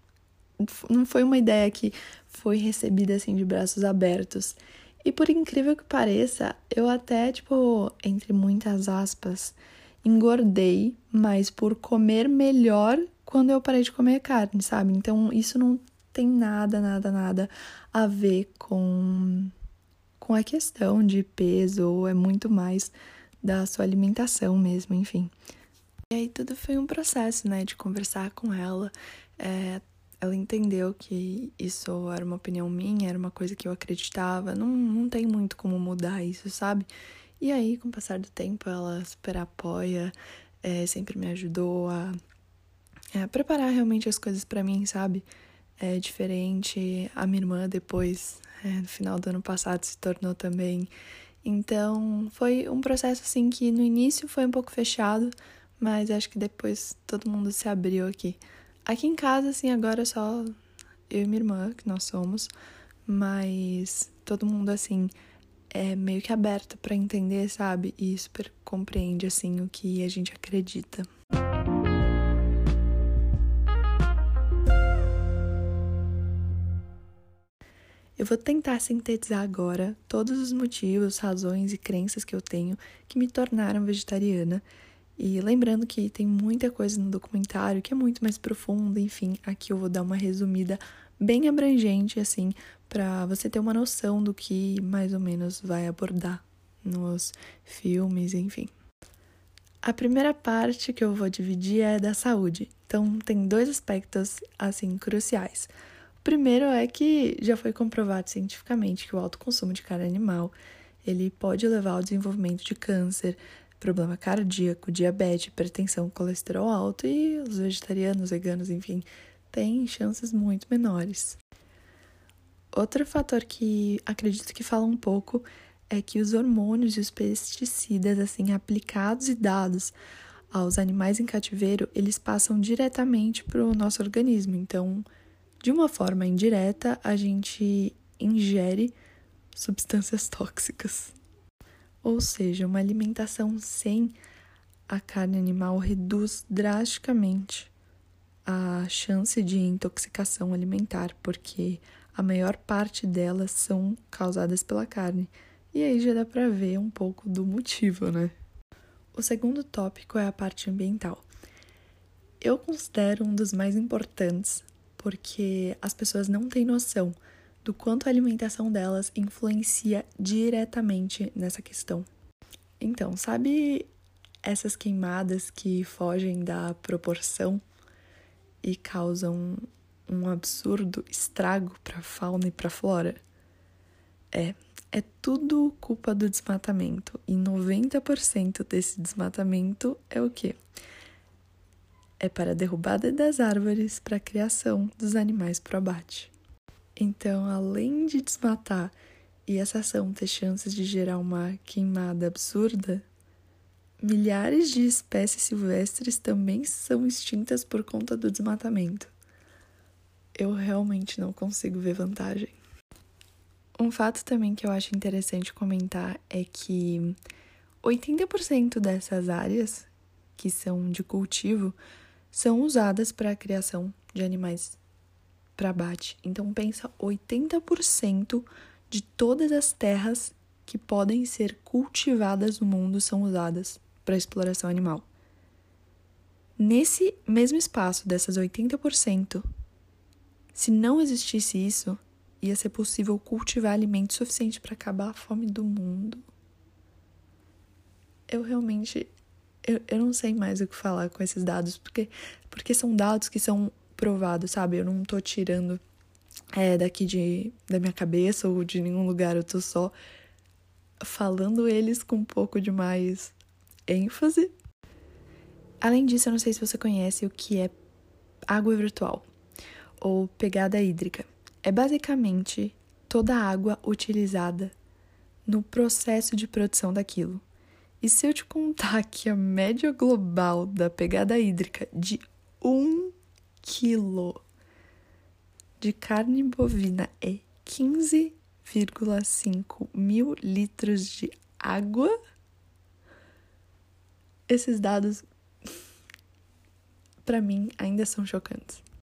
não foi uma ideia que foi recebida assim de braços abertos. E por incrível que pareça, eu até, tipo, entre muitas aspas, engordei, mas por comer melhor quando eu parei de comer carne, sabe? Então isso não tem nada, nada, nada a ver com com a questão de peso, ou é muito mais da sua alimentação mesmo, enfim. E aí tudo foi um processo, né, de conversar com ela. É, ela entendeu que isso era uma opinião minha, era uma coisa que eu acreditava. Não, não tem muito como mudar isso, sabe? E aí, com o passar do tempo, ela super apoia, é, sempre me ajudou a, é, preparar realmente as coisas para mim, sabe? É diferente. A minha irmã, depois, é, no final do ano passado, se tornou também. Então, foi um processo assim que no início foi um pouco fechado, mas acho que depois todo mundo se abriu aqui. Aqui em casa, assim, agora é só eu e minha irmã, que nós somos, mas todo mundo, assim, é meio que aberto para entender, sabe? E super compreende assim o que a gente acredita. Eu vou tentar sintetizar agora todos os motivos, razões e crenças que eu tenho que me tornaram vegetariana. E lembrando que tem muita coisa no documentário que é muito mais profunda, enfim, aqui eu vou dar uma resumida bem abrangente, assim, para você ter uma noção do que mais ou menos vai abordar nos filmes, enfim. A primeira parte que eu vou dividir é da saúde. Então, tem dois aspectos assim cruciais. O primeiro é que já foi comprovado cientificamente que o alto consumo de carne animal, ele pode levar ao desenvolvimento de câncer, problema cardíaco, diabetes, hipertensão, colesterol alto e os vegetarianos, veganos, enfim, têm chances muito menores. Outro fator que acredito que fala um pouco é que os hormônios e os pesticidas assim aplicados e dados aos animais em cativeiro, eles passam diretamente para o nosso organismo. Então, de uma forma indireta, a gente ingere substâncias tóxicas. Ou seja, uma alimentação sem a carne animal reduz drasticamente a chance de intoxicação alimentar, porque a maior parte delas são causadas pela carne. E aí já dá para ver um pouco do motivo, né? O segundo tópico é a parte ambiental. Eu considero um dos mais importantes porque as pessoas não têm noção do quanto a alimentação delas influencia diretamente nessa questão. Então, sabe essas queimadas que fogem da proporção e causam um absurdo estrago para a fauna e para a flora? É, é tudo culpa do desmatamento. E 90% desse desmatamento é o quê? É para a derrubada das árvores para a criação dos animais para abate. Então, além de desmatar e essa ação ter chances de gerar uma queimada absurda, milhares de espécies silvestres também são extintas por conta do desmatamento. Eu realmente não consigo ver vantagem. Um fato também que eu acho interessante comentar é que 80% dessas áreas que são de cultivo são usadas para a criação de animais para abate. Então pensa 80% de todas as terras que podem ser cultivadas no mundo são usadas para exploração animal. Nesse mesmo espaço dessas 80%, se não existisse isso, ia ser possível cultivar alimento suficiente para acabar a fome do mundo. Eu realmente eu, eu não sei mais o que falar com esses dados, porque, porque são dados que são provados, sabe? Eu não tô tirando é, daqui de, da minha cabeça ou de nenhum lugar, eu tô só falando eles com um pouco de mais ênfase. Além disso, eu não sei se você conhece o que é água virtual ou pegada hídrica. É basicamente toda a água utilizada no processo de produção daquilo. E se eu te contar que a média global da pegada hídrica de um quilo de carne bovina é 15,5 mil litros de água, esses dados, para mim, ainda são chocantes.